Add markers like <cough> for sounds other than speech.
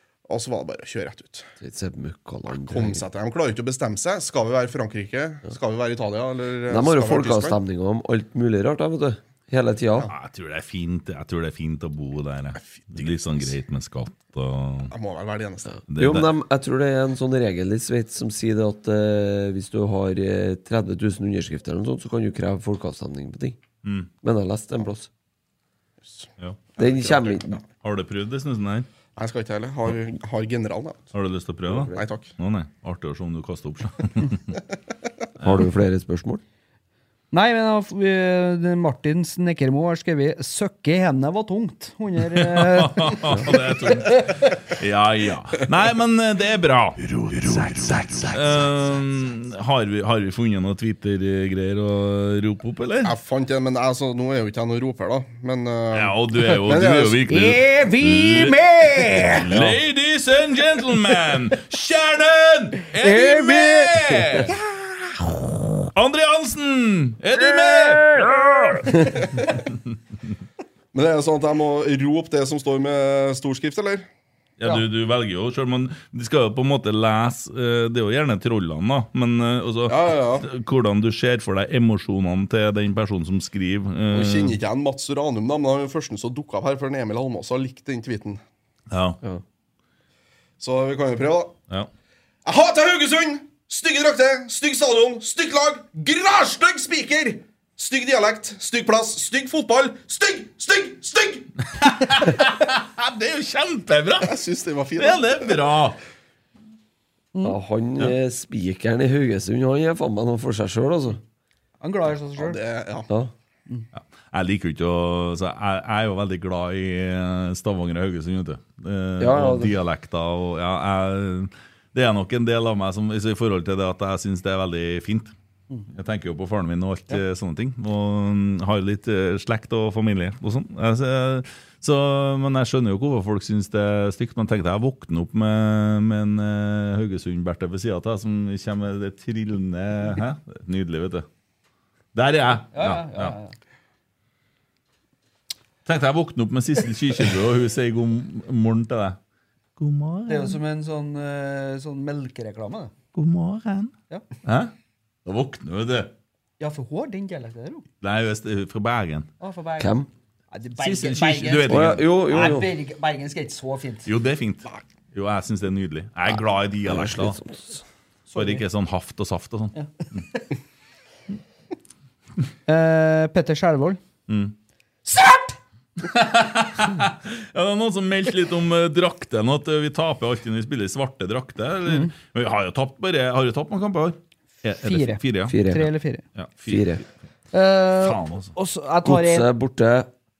Og så var det bare å kjøre rett ut. Kom seg til. De klarer ikke å bestemme seg. Skal vi være Frankrike? Skal vi være Italia? Eller eh, De har jo skal vi være Tyskland? folkeavstemninger om alt mulig rart, da, vet du. Hele tida. Ja, jeg tror det er fint Jeg tror det er fint å bo der. jeg. Det er Litt sånn greit med skatt og Jeg må vel være de eneste. Det- Jo, men det- dem- jeg tror det er en sånn regel i Sveits som sier det at eh, hvis du har eh, 30 000 underskrifter, eller noe sånt, så kan du kreve folkeavstemning på ting. Mm. Men jeg har lest en plass. ja. Den kommer ikke Har du prøvd det, snusen her? Nei, jeg skal ikke heller. Har, har generalen, da. Har du lyst til å prøve? da? Nei, takk. Å, nei. Artig å se om du kaster opp. sjøl. Har du flere spørsmål? Nei, men da f- vi- det- Martin Snekkermo har skrevet 'Søkke i hendene var tungt' <laughs> under eh, det er tungt. Ja ja. Nei, men eh, det er bra. Um, har, vi, har vi funnet noen Twitter-greier å rope opp, eller? Jeg fant det, men altså, nå er jo ikke jeg noen roper, da. Men eh, Ja, og du er jo, <laughs> men du det er jo s- virkelig Er vi med? La- Ladies and gentlemen! Kjernen! Er vi med? André Hansen! Er du med? Men det er jo sånn at jeg må rope det som står med storskrift, eller? Ja, du, du velger jo selv, men de skal jo på en måte lese eh, Det er jo gjerne trollene, da. Men eh, altså, hvordan du ser for deg emosjonene til den personen som skriver. eh, Nå kjenner ikke jeg en Mats Ranum, da, men han er den første som dukka opp her, for den Emil Almås har likt den tweeten. Ja. Så vi kan jo prøve, da. Ja. Jeg hater Haugesund! Stygge drakter, stygg stadion, stygt lag, grasstygg spiker! Stygg dialekt, stygg plass, stygg fotball. Stygg, stygg, stygg! <laughs> det er jo kjempebra! Jeg syns den var fin. Ja, det er bra. Ja, han Ja. eh, spikeren i Haugesund, han er faen meg noe for seg sjøl, altså. <laughs> Han er glad i seg sjøl. Ja. Jeg liker jo ikke å så jeg, jeg er jo veldig glad i eh, Stavanger og Haugesund, vet du. Eh, Ja, ja, og det- dialekter og ja, jeg, Det er nok en del av meg som altså, i forhold til det at jeg syns det er veldig fint. Jeg tenker jo på faren min og alt eh, sånne ting. Og mm, har litt eh, slekt og familie og sånn. Jeg- så- så- men jeg skjønner jo ikke hvorfor folk syns det er stygt. Men tenk deg, jeg våkner opp med, med en eh, Haugesund-Berthe ved sida av deg som kommer med det trillende Hæ? Nydelig, vet du. Der er jeg! <laughs> Ja, ja, ja, ja. Tenkte jeg våkne opp med Sissel Kyrkjebø, og hun sier god morgen til deg. God morgen. Det er jo som en sånn, eh, sånn melkereklame. det. God morgen. Ja. Hæ? Da våkner hun, du. ja, for hun har den dialekten der, hun. Nei, hun er st- fra Bergen. Ah, for Bergen. Hvem? Nei, det er Sissel Bergen, Kyrkje- Bergen. du vet ikke. Å, ja, jo, jo, jo. Nei, Bergen, Bergen skal ikke så fint. Jo, det er fint. Jo, jeg syns det er nydelig. Jeg er altså. glad i dialekter. da. Bare ikke sånn haft og saft og sånn. Eh, Petter Skjervold. Mm. Svart! Ja, det er Noen som meldte litt om uh, draktene, at eh, vi taper alltid når vi spiller i svarte drakter. eller? Mhm. Men Vi har jo tapt bare Har vi tapt noen kamper? Er- er det Fire. f- fire, ja. Fire. Tre eller fire. Ja, Fire. Eh, Faen, altså. og så- jeg tar en- Godset borte,